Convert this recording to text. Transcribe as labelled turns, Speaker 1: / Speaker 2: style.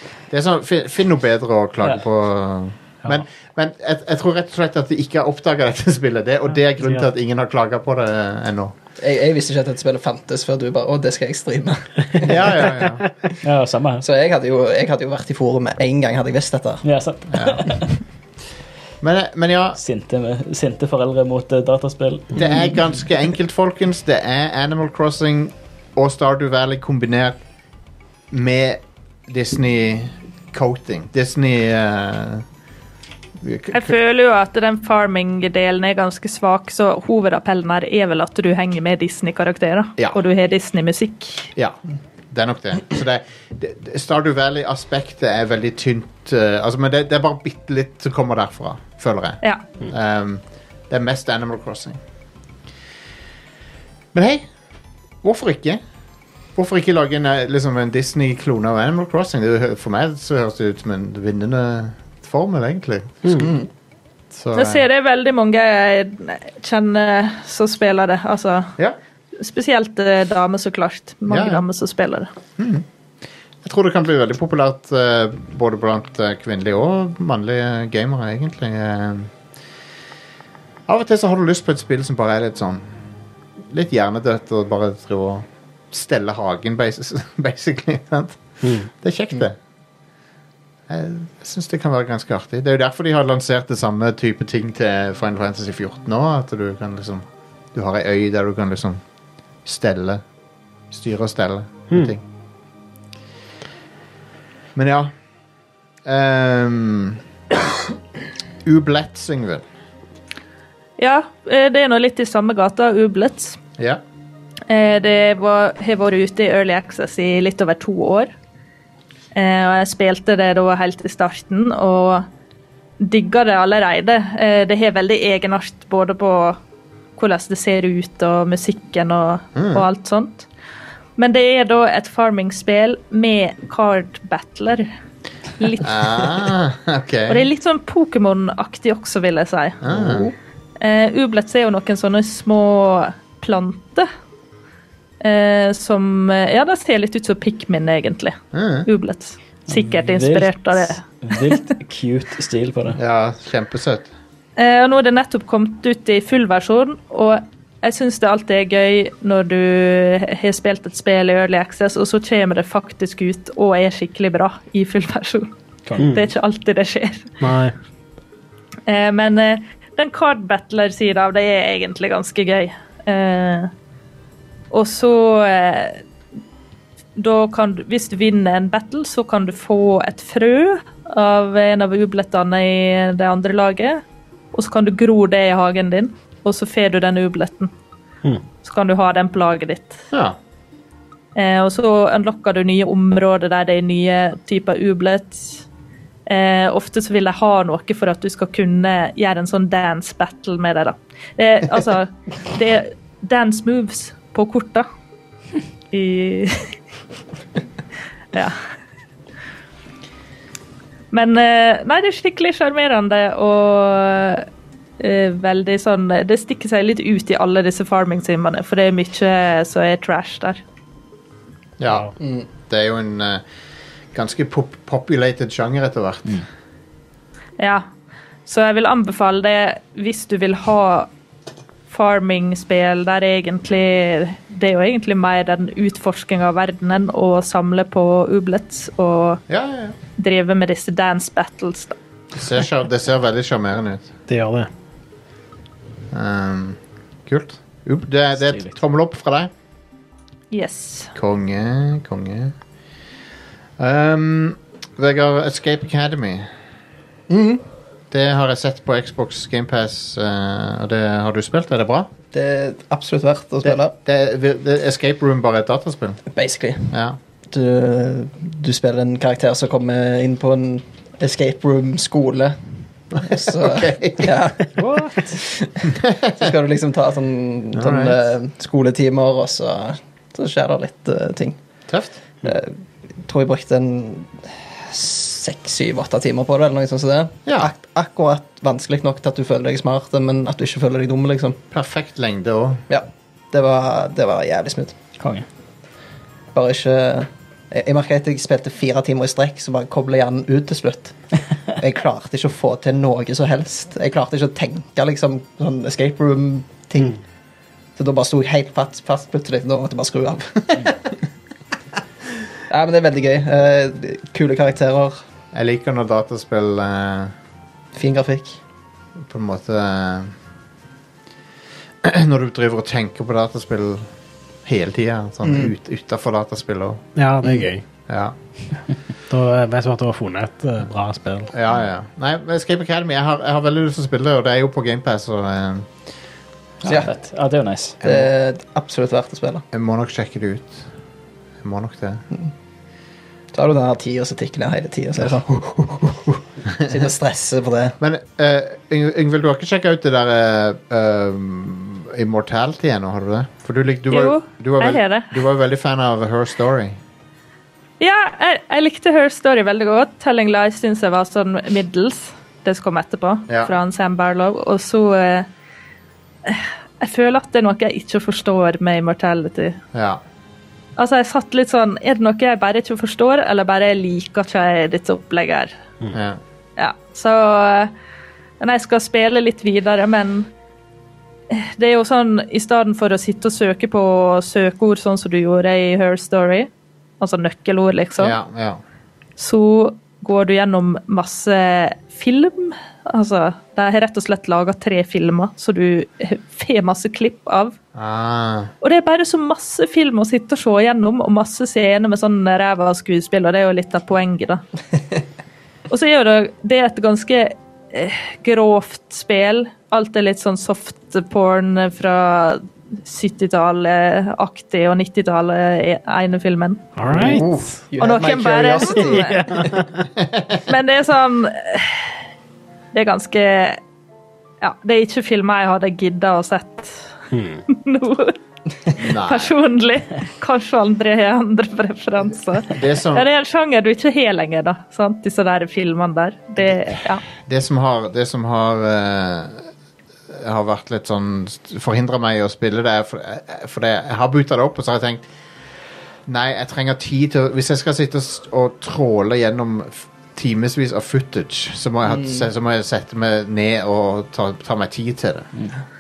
Speaker 1: Det er sånn, finn, finn noe bedre å klage
Speaker 2: Ja.
Speaker 1: på. Men, men jeg, jeg tror rett og slett at de ikke har oppdaga dette spillet. Det, og det er grunnen til at ingen har klaga på det ennå.
Speaker 3: Jeg, jeg visste ikke at dette spillet fantes før du bare Å, det skal jeg streame.
Speaker 1: Ja, ja, ja.
Speaker 2: Ja, samme her.
Speaker 3: Så jeg hadde jo, jeg hadde jo vært i forumet én gang, hadde jeg visst dette.
Speaker 2: Ja, sant.
Speaker 1: Men, men ja,
Speaker 2: Sinte, sinte foreldre mot eh, dataspill.
Speaker 1: det er ganske enkelt, folkens. Det er Animal Crossing og Stardew Valley kombinert med Disney coating. Disney eh,
Speaker 4: Jeg føler jo at den farming-delen er ganske svak, så hovedappellen her er vel at du henger med Disney-karakterer,
Speaker 1: Ja.
Speaker 4: og du har Disney-musikk.
Speaker 1: Ja, det er nok det. Så det, det det- Stardew Valley-aspektet er veldig tynt. eh, altså, men det, det er bare bitte litt som kommer derfra, føler jeg.
Speaker 4: Ja.
Speaker 1: Um, det er mest Animal Crossing. Men hei, hvorfor ikke? Hvorfor ikke lage en, eh, liksom en Disney-klone av Animal Crossing? Det, hø- for meg så høres det ut som en vinnende formel, egentlig. Så,
Speaker 4: Jeg ser
Speaker 1: eh,
Speaker 4: det er veldig mange jeg kjenner som spiller det. Altså,
Speaker 1: Ja,
Speaker 4: spesielt eh, damer, så klart. Mange
Speaker 1: Ja, ja.
Speaker 4: damer som spiller det.
Speaker 1: jeg tror det kan bli veldig populært eh, både blant eh, kvinnelige og mannlige gamere, egentlig. Eh, av og til så har du lyst på et spill som bare er litt sånn Litt hjernedødt og bare drive og stelle hagen, basis- basically. Sant? Det er kjekt, det. Jeg syns det kan være ganske artig. Det er jo derfor de har lansert det samme type ting til Final Fantasy 14 nå. At du kan liksom Du har ei øy der du kan liksom stelle Styre og stelle med ting. Men ja um, Ublett synger vi.
Speaker 4: Ja, eh, det er nå litt i samme gata, Ublet.
Speaker 1: Ja.
Speaker 4: Eh, Det var, har vært ute i Early Access i litt over to år. Eh, Og jeg spilte det da helt i starten, og digga det allerede. Eh, Det har veldig egenart både på hvordan det ser ut, og musikken og, og alt sånt. Men det er da et farming-spill med card battler. Litt,
Speaker 1: Ah, ok.
Speaker 4: og det er litt sånn Pokémon-aktig også, vil jeg si.
Speaker 1: Ah,
Speaker 4: Eh, Ublets er jo noen sånne små planter. Eh, som eh, Ja, de ser litt ut som Pikmin, egentlig.
Speaker 1: mm.
Speaker 4: Ublets. Sikkert inspirert av det.
Speaker 2: Vilt cute stil på det.
Speaker 1: Ja, kjempesøtt.
Speaker 4: Eh, og nå er det nettopp kommet ut i full versjon, og jeg syns det alltid er gøy når du har spilt et spill i Early Access, og så kommer det faktisk ut og er skikkelig bra i full versjon.
Speaker 2: Konge.
Speaker 4: Det er ikke alltid det skjer.
Speaker 5: Nei.
Speaker 4: Eh, men eh, den card battler-sida av det er egentlig ganske gøy. Eh, og så eh, da kan du, Hvis du vinner en battle, så kan du få et frø av en av ublettene i det andre laget. Og så kan du gro det i hagen din, og så får du den ubletten. Så kan du ha den på laget ditt.
Speaker 1: Ja.
Speaker 4: Eh, og så unlocker du nye områder der det er nye typer ublet. Eh, ofte så vil de ha noe for at du skal kunne gjøre en sånn dance battle med dem. da. Eh, altså, det er dance moves på korta. I Ja. Men eh, nei, det er skikkelig sjarmerende og eh, veldig sånn Det stikker seg litt ut i alle disse farming-simene, for det er mye som er trash der.
Speaker 1: ja. Mm. Det er jo en eh, ganske pop populated sjanger etter hvert.
Speaker 4: Ja, så jeg vil anbefale det hvis du vil ha farming-spill der egentlig Det er jo egentlig mer den utforsking av verdenen og samle på ublets og
Speaker 1: Ja, ja, ja.
Speaker 4: drive med disse dance battles. da.
Speaker 1: Det ser, sjar- det ser veldig sjarmerende ut.
Speaker 5: Det gjør det.
Speaker 1: Um, kult. Up, det, er- det er et tommel opp fra deg.
Speaker 4: Yes.
Speaker 1: Konge, konge. Um, Vegard, Escape Academy. Mhm. Det har jeg sett på Xbox GamePass, uh, og det har du spilt. Er det bra?
Speaker 3: Det er absolutt verdt å
Speaker 1: Det,
Speaker 3: spille.
Speaker 1: det, det, Escape Room bare er et dataspill.
Speaker 3: Basically.
Speaker 1: Ja.
Speaker 3: Du, eh, du spiller en karakter som kommer inn på en escape room-skole. Så, ja. så skal du liksom ta sånn, sånn
Speaker 1: Alright.
Speaker 3: eh, skoletimer, og så, så skjer det litt eh, ting. Eh,
Speaker 1: Tøft.
Speaker 3: Jeg tror jeg brukte en seks, syv, åtte timer på det. eller noe sånt som det.
Speaker 1: Ja.
Speaker 3: Ak akkurat vanskelig nok til at du føler deg smart, men at du ikke føler deg dum. liksom.
Speaker 1: Perfekt lengde òg.
Speaker 3: Ja, Det var, det var jævlig smooth.
Speaker 2: Konge.
Speaker 3: Bare ikke Jeg, jeg merka at jeg spilte fire timer i strekk, så bare kobla hjernen ut til slutt. Jeg klarte ikke å få til noe som helst. Jeg klarte ikke å tenke liksom sånn escape
Speaker 2: Mm.
Speaker 3: room-ting. Så da bare sto jeg helt fast, fast plutselig. Da måtte jeg bare skru av.
Speaker 2: Mm.
Speaker 3: Nei, men det er veldig gøy. Eh, kule karakterer,
Speaker 1: Jeg liker når dataspill eh,
Speaker 3: fin grafikk.
Speaker 1: på en måte eh, Når du driver og tenker på dataspill hele tida, sånn ut, utafor dataspill òg.
Speaker 5: Ja,
Speaker 1: Mm.
Speaker 5: det er gøy.
Speaker 1: Ja.
Speaker 5: Da vet du at du har funnet et eh, bra spill.
Speaker 1: ja, ja. Nei, men Escape Academy, jeg har, jeg har veldig lyst til å spille det, og det er jo på GamePass, så eh,
Speaker 3: Så ja,
Speaker 2: Fett. ja, det er jo nice.
Speaker 3: det er absolutt verdt å spille.
Speaker 1: jeg må nok sjekke det ut. Jeg må nok det.
Speaker 3: Så har du den her tida som tikker ned hele tida, så er det sånn Sitter og stresser på det.
Speaker 1: Men eh, Yng- Yngvild, du har ikke sjekka ut det der eh, um, Immortality ennå, har du det? For du, lik, du, var,
Speaker 4: Jo,
Speaker 1: du, var
Speaker 4: jeg har
Speaker 1: veld,
Speaker 4: det.
Speaker 1: du var jo veldig fan av Her Story.
Speaker 4: Ja, jeg, jeg likte Her Story veldig godt. 'Telling Lies' syns jeg var sånn middels, det som kom etterpå,
Speaker 1: Ja.
Speaker 4: fra han Sam Barlow. Og så eh, Jeg føler at det er noe jeg ikke forstår med Immortality.
Speaker 1: Ja.
Speaker 4: Altså, jeg satt litt sånn Er det noe jeg bare ikke forstår, eller bare liker ikke jeg dette opplegget her?
Speaker 1: ja.
Speaker 4: Ja, så Men jeg skal spille litt videre, men det er jo sånn I stedet for å sitte og søke på søkeord sånn som du gjorde i Her Story, altså nøkkelord, liksom,
Speaker 1: Ja, ja.
Speaker 4: så går du gjennom masse film. Altså, de har rett og slett laga tre filmer, så du får masse klipp av.
Speaker 1: Ah,
Speaker 4: Og det er bare så masse film å sitte og se gjennom, og masse scener med sånn ræva skuespill, og det er jo litt av poenget, da. og så er jo det, det er et ganske eh, grovt spill. Alt er litt sånn softporn fra 70-tallet-aktig og 90-tallet i ene filmen.
Speaker 5: All right.
Speaker 3: Uff, you
Speaker 4: Og
Speaker 3: had my
Speaker 4: noen bare
Speaker 3: curiosity.
Speaker 4: Men det er sånn Det er ganske Ja, det er ikke filmer jeg hadde gidda å sett Hmm. nå,
Speaker 1: nei.
Speaker 4: personlig. Kanskje andre har andre preferanser.
Speaker 1: Det som,
Speaker 4: Ja, det er en sjanger du ikke har lenger, da. Sant? Disse der filmene der. Det, ja.
Speaker 1: det som har, det som har eh, har vært litt sånn Forhindra meg i å spille det, er for, eh, for det, jeg har buta det opp, og så har jeg tenkt Nei, jeg trenger tid til å Hvis jeg skal sitte og, s- og tråle gjennom f- timevis av footage, så må jeg, ha,
Speaker 4: Mm.
Speaker 1: se- så må jeg sette meg ned og ta, ta meg tid til det.